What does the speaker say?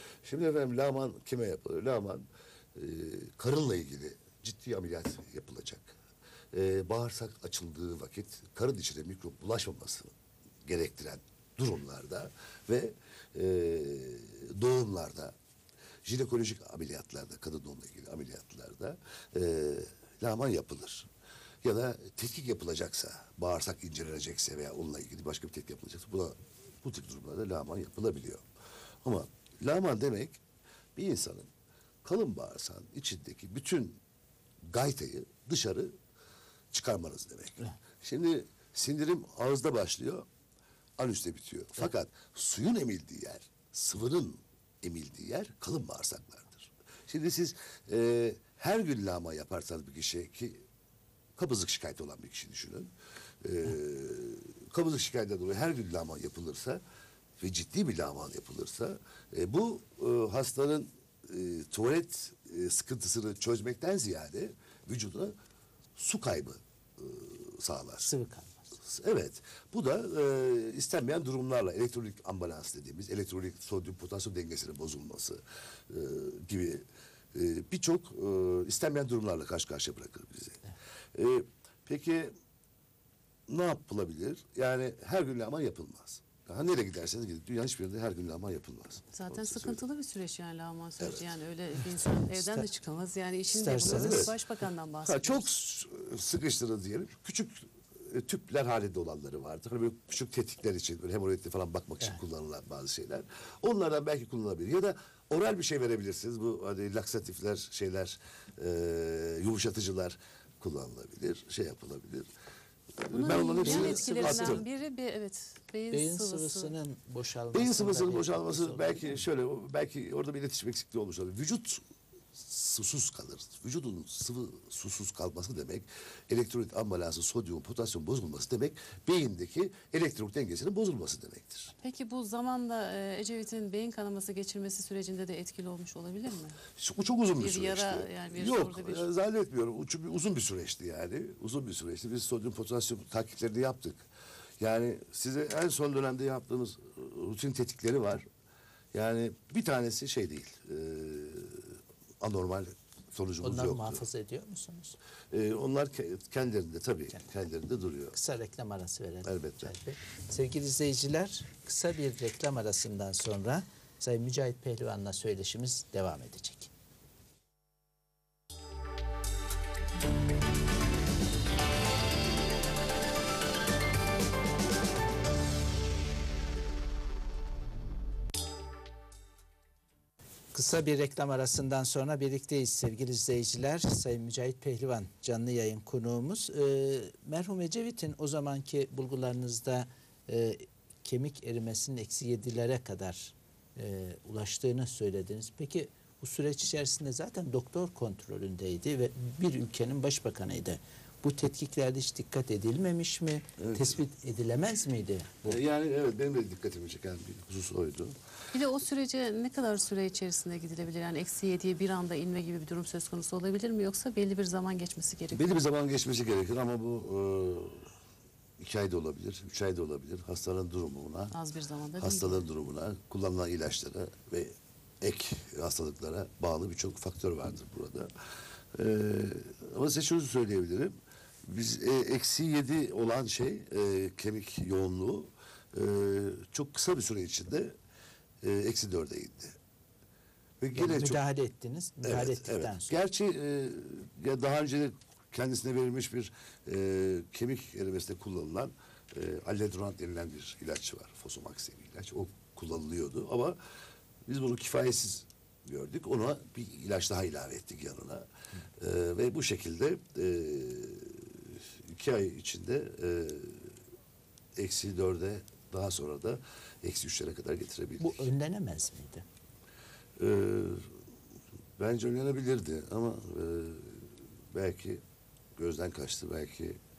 Şimdi efendim lağman kime yapılır? Lağman e, karınla ilgili ciddi ameliyat yapılacak. E, bağırsak açıldığı vakit karın içine mikrop bulaşmaması gerektiren durumlarda ve e, doğumlarda jinekolojik ameliyatlarda, kadın doğumla ilgili ameliyatlarda e, lağman yapılır. Ya da tetkik yapılacaksa, bağırsak incelenecekse veya onunla ilgili başka bir tetkik yapılacaksa buna, bu tip durumlarda lağman yapılabiliyor. Ama lağman demek bir insanın kalın bağırsağın içindeki bütün gaytayı dışarı çıkarmanız demek. Şimdi sindirim ağızda başlıyor, anüste bitiyor. Fakat suyun emildiği yer, sıvının emildiği yer kalın bağırsaklardır. Şimdi siz e, her gün lağma yaparsanız bir kişiye ki kabızlık şikayeti olan bir kişi düşünün. E, kabızlık şikayetinden dolayı her gün lağma yapılırsa ve ciddi bir lağman yapılırsa e, bu e, hastanın e, tuvalet e, sıkıntısını çözmekten ziyade vücuduna su kaybı e, sağlar. Sıvı kalmaz. Evet. Bu da e, istenmeyen durumlarla elektrolik ambalans dediğimiz elektrolik sodyum potasyum dengesinin bozulması e, gibi e, birçok e, istenmeyen durumlarla karşı karşıya bırakır bizi. E, peki ne yapılabilir? Yani her gün lağman yapılmaz. Daha nereye giderseniz gidin. Dünyanın hiçbir yerinde her gün lağman yapılmaz. Zaten Onu sıkıntılı bir süreç yani lavman süreci. Evet. Yani öyle bir insan evden de çıkamaz. Yani işini de yapamaz. Evet. Başbakandan Ha, bahsediyoruz. çok s- sıkıştırın diyelim. Küçük e, tüpler halinde olanları vardır. Hani böyle küçük tetikler için, böyle hemoroidle falan bakmak için Evet. kullanılan bazı şeyler. Onlardan belki kullanılabilir. Ya da oral bir şey verebilirsiniz. Bu hani laksatifler, şeyler, e, yumuşatıcılar kullanılabilir. Şey yapılabilir. Bunun ben onların yan hepsini etkilerinden attım. biri bir evet beyin, Beyin sıvısı. sıvısının boşalması. Beyin sıvısının boşalması belki şöyle o- belki orada bir iletişim eksikliği olmuş olabilir. Vücut susuz kalır. Vücudun sıvı susuz kalması demek elektrolit ambalansı, sodyum, potasyum bozulması demek beyindeki elektrik dengesinin bozulması demektir. Peki bu zamanla e, Ecevit'in beyin kanaması geçirmesi sürecinde de etkili olmuş olabilir mi? Bu çok uzun bir, Bir süreçti. yara, yani bir Yok, bir- e, zannetmiyorum. Çünkü uzun bir süreçti yani. Uzun bir süreçti. Biz sodyum, potasyum takiplerini yaptık. Yani size en son dönemde yaptığımız e, rutin tetikleri var. Yani bir tanesi şey değil. e, anormal sonucumuz Onları yoktu. muhafaza ediyor musunuz? E, onlar ke- kendilerinde tabii kendilerinde duruyor. Kısa reklam arası verelim. Elbette. Bey. Sevgili izleyiciler, kısa bir reklam arasından sonra Sayın Mücahit Pehlivan'la söyleşimiz devam edecek. Kısa bir reklam arasından sonra birlikteyiz sevgili izleyiciler. Sayın Mücahit Pehlivan canlı yayın konuğumuz. Ee, merhum Ecevit'in o zamanki bulgularınızda e, kemik erimesinin eksi yedilere kadar e, ulaştığını söylediniz. Peki bu süreç içerisinde zaten doktor kontrolündeydi ve bir ülkenin başbakanıydı. Bu tetkiklerde hiç dikkat edilmemiş mi? Evet. Tespit edilemez miydi? Bu? E, Yani evet benim de dikkatimi çeken bir husus oydu. Bir de o sürece ne kadar süre içerisinde gidilebilir? Yani eksi yediye bir anda inme gibi bir durum söz konusu olabilir mi? Yoksa belli bir zaman geçmesi gerekiyor. Belli bir zaman geçmesi gerekir ama bu e, iki ay da olabilir, üç ay da olabilir. Hastanın durumuna, Az bir zamanda değil. hastalığın durumuna, kullanılan ilaçlara ve ek hastalıklara bağlı birçok faktör vardır burada. E, ama size şunu söyleyebilirim. Biz e, eksi yedi olan şey e, kemik yoğunluğu e, çok kısa bir süre içinde e, eksi dörde indi. Ve Yani gene çok müdahale ettiniz. Müdahale ettikten sonra. Gerçi e, ya daha önce de kendisine verilmiş bir e, kemik erimesinde kullanılan e, alledronat denilen bir ilaç var. Fosamax diye bir ilaç. O kullanılıyordu ama biz bunu kifayetsiz gördük. Ona bir ilaç daha ilave ettik yanına. E, ve bu şekilde e, iki ay içinde e, eksi dörde daha sonra da eksi üçlere kadar getirebildik. Bu önlenemez miydi? Ee, bence önlenebilirdi ama e, belki gözden kaçtı belki